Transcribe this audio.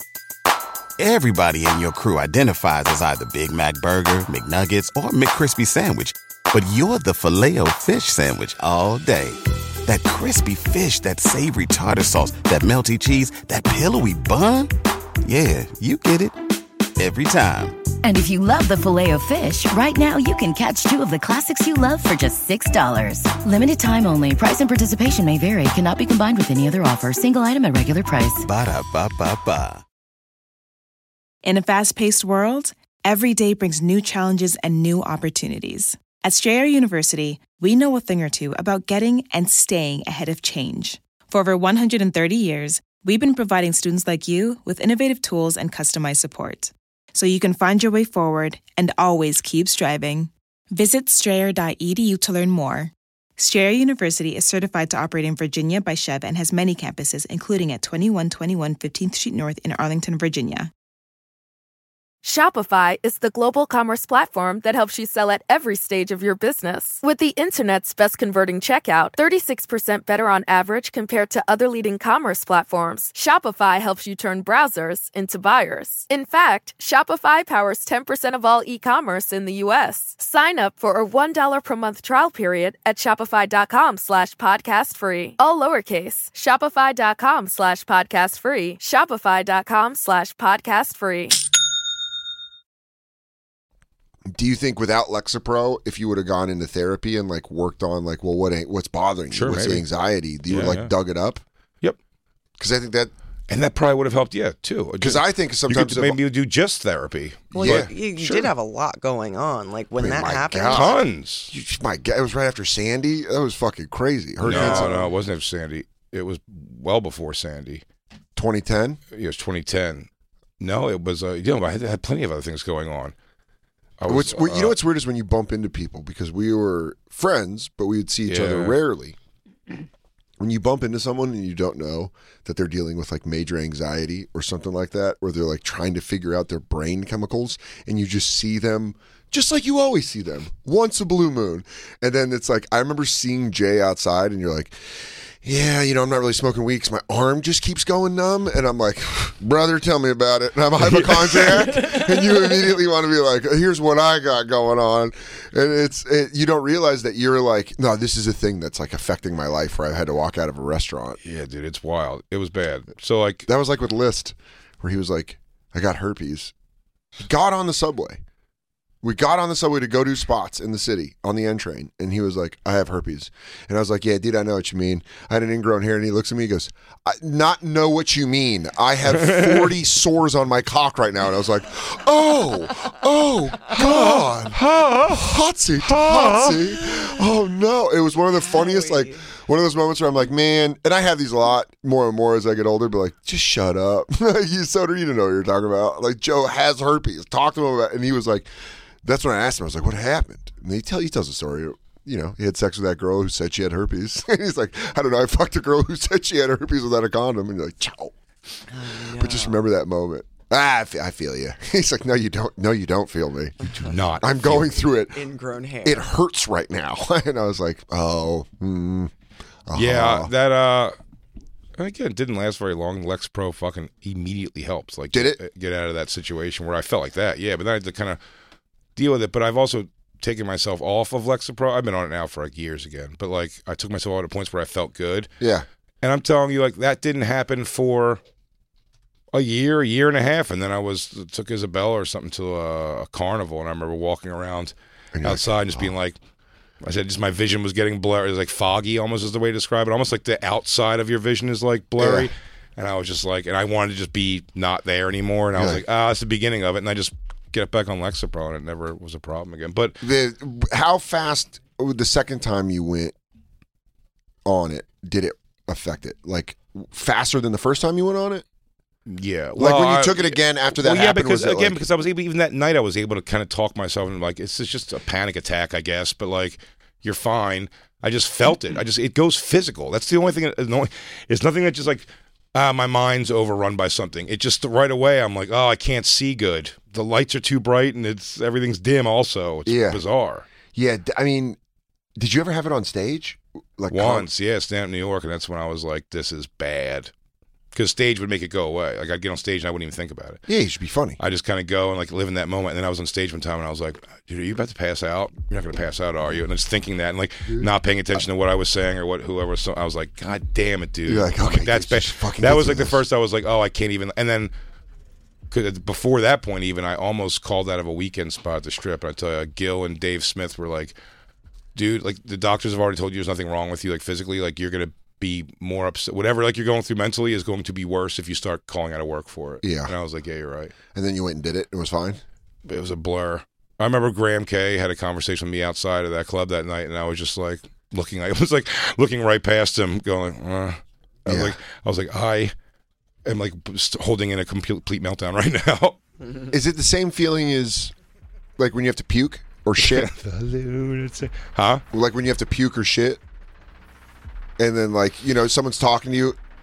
Everybody in your crew identifies as either Big Mac Burger, McNuggets, or McCrispy Sandwich. But you're the filet fish Sandwich all day. That crispy fish, that savory tartar sauce, that melty cheese, that pillowy bun. Yeah, you get it. Every time. And if you love the filet of fish, right now you can catch two of the classics you love for just $6. Limited time only. Price and participation may vary. Cannot be combined with any other offer. Single item at regular price. Ba-da-ba-ba-ba. In a fast paced world, every day brings new challenges and new opportunities. At Strayer University, we know a thing or two about getting and staying ahead of change. For over 130 years, we've been providing students like you with innovative tools and customized support. So you can find your way forward and always keep striving. Visit strayer.edu to learn more. Strayer University is certified to operate in Virginia by Chev and has many campuses, including at 2121 15th Street North in Arlington, Virginia. Shopify is the global commerce platform that helps you sell at every stage of your business. With the internet's best converting checkout, 36% better on average compared to other leading commerce platforms, Shopify helps you turn browsers into buyers. In fact, Shopify powers 10% of all e commerce in the US. Sign up for a $1 per month trial period at shopify.com slash podcast free. All lowercase, shopify.com slash podcast free, shopify.com slash podcast free. Do you think without Lexapro, if you would have gone into therapy and like worked on like, well, what ain't what's bothering you? Sure, what's the maybe. anxiety? You would Yeah, like yeah. dug it up Yep. because I think that And that probably would have helped, yeah, too. because I think You could sometimes if- maybe you do just therapy. Well, but- you, you, you sure. did have a lot going on. Like I when mean, that Oh my happened, God. tons. you, my God, it was right after Sandy. That was fucking crazy. No, Hurricane Sandy. no, it wasn't after Sandy. It was well before Sandy. 2010. It was 2010. No, it was. Uh, you know, I had, had plenty of other things going on. I what's, what- you know uh, what's weird is when you bump into people because we were friends, but we would see each other Yeah. rarely. When you bump into someone and you don't know that they're dealing with like major anxiety or something like that, or they're like trying to figure out their brain chemicals, and you just see them just like you always see them once a blue moon. And then it's like, I remember seeing Jay outside, and you're like, yeah, you know, I'm not really smoking weed 'cause my arm just keeps going numb. And I'm like, brother, tell me about it. And I'm a hypochondriac. and you immediately want to be like, here's what I got going on. And it's, it, you don't realize that you're like, no, this is a thing that's like affecting my life where I had to walk out of a restaurant. Yeah, dude, it's wild. It was bad. So like, That was like with List, where he was like, I got herpes. He got on the subway. We got on the subway to go do spots in the city on the N train, and he was like, "I have herpes," and I was like, "Yeah, dude, I know what you mean. I had an ingrown hair." And he looks at me, he goes, I, "Not know what you mean. I have forty sores on my cock right now," and I was like, "Oh, oh, god, hotsy, hotsy, oh no!" It was one of the funniest, like one of those moments where I'm like, "Man," and I have these a lot more and more as I get older, but like, just shut up, you soda, you don't know what you're talking about. Like Joe has herpes. Talk to him about, it. and he was like. That's when I asked him. I was like, "What happened?" And he tell he tells a story. You know, he had sex with that girl who said she had herpes. And he's like, "I don't know. I fucked a girl who said she had herpes without a condom." And you're like, "Chow." But just remember that moment. Ah, I feel, I feel you. He's like, "No, you don't. No, you don't feel me. do not. I'm going through it. ingrown hair. It hurts right now." And I was like, "Oh, mm, Uh-huh. Yeah, that uh, and again, it didn't last very long. Lex Pro fucking immediately helped. Like, Did it? uh, Get out of that situation where I felt like that. Yeah, but then I had to kind of deal with it. But I've also taken myself off of Lexapro. I've been on it now for like years again. But like, I took myself out at points where I felt good. yeah." And I'm telling you, like that didn't happen for a year, a year and a half, and then I was took Isabella or something to a, a carnival, and I remember walking around outside and just being like, I said, just my vision was getting blurry, it was like foggy, almost is the way to describe it. Almost like the outside of your vision is like blurry. Yeah. And I was just like, and I wanted to just be not there anymore. And I was Yeah. like, ah, it's the beginning of it. And I just get back on Lexapro, and it never was a problem again. But The how fast the second time you went on it did it affect it? Like faster than the first time you went on it? Yeah, Like, when you I- took it again after that well, yeah, happened, because was it, again, like- because I was able even that night I was able to kind of talk myself and like it's it's just a panic attack, I guess. But like you're fine. I just felt it. I just it goes physical. That's the only thing. that- The only, it's nothing that just like ah, my mind's overrun by something. It just right away I'm like, oh, I can't see good. The lights are too bright and it's everything's dim. Also, it's Yeah. bizarre. Yeah, d- I mean, did you ever have it on stage? Like Once, yeah, stand up New York, and that's when I was like, this is bad. Because stage would make it go away. Like I'd get on stage and I wouldn't even think about it. Yeah, you should be funny. I just kind of go and like live in that moment. And then I was on stage one time and I was like, dude, are you about to pass out? You're not going to pass out, are you? And just thinking that and like not paying attention to what I was saying or what whoever. So I was like, God damn it, dude. You're like, okay, that's dude, bad. just fucking That get was through like the this. first I was like, oh, I can't even. And then 'cause before that point, even I almost called out of a weekend spot at the strip. And I tell you, Gil and Dave Smith were like, dude, like the doctors have already told you there's nothing wrong with you, like physically, like you're going to be more upset. Whatever, like you're going through mentally is going to be worse if you start calling out of work for it. Yeah. And I was like, yeah, you're right And then you went and did it. It was fine. it was a blur. I remember Graham K had a conversation with me outside of that club that night, and I was just like looking, I was like looking right past him, going, uh. I was Yeah. like, I was like, I am like st- holding in a complete meltdown right now. Is it the same feeling as like when you have to puke or shit? huh? like when you have to puke or shit, and then like you know someone's talking to you.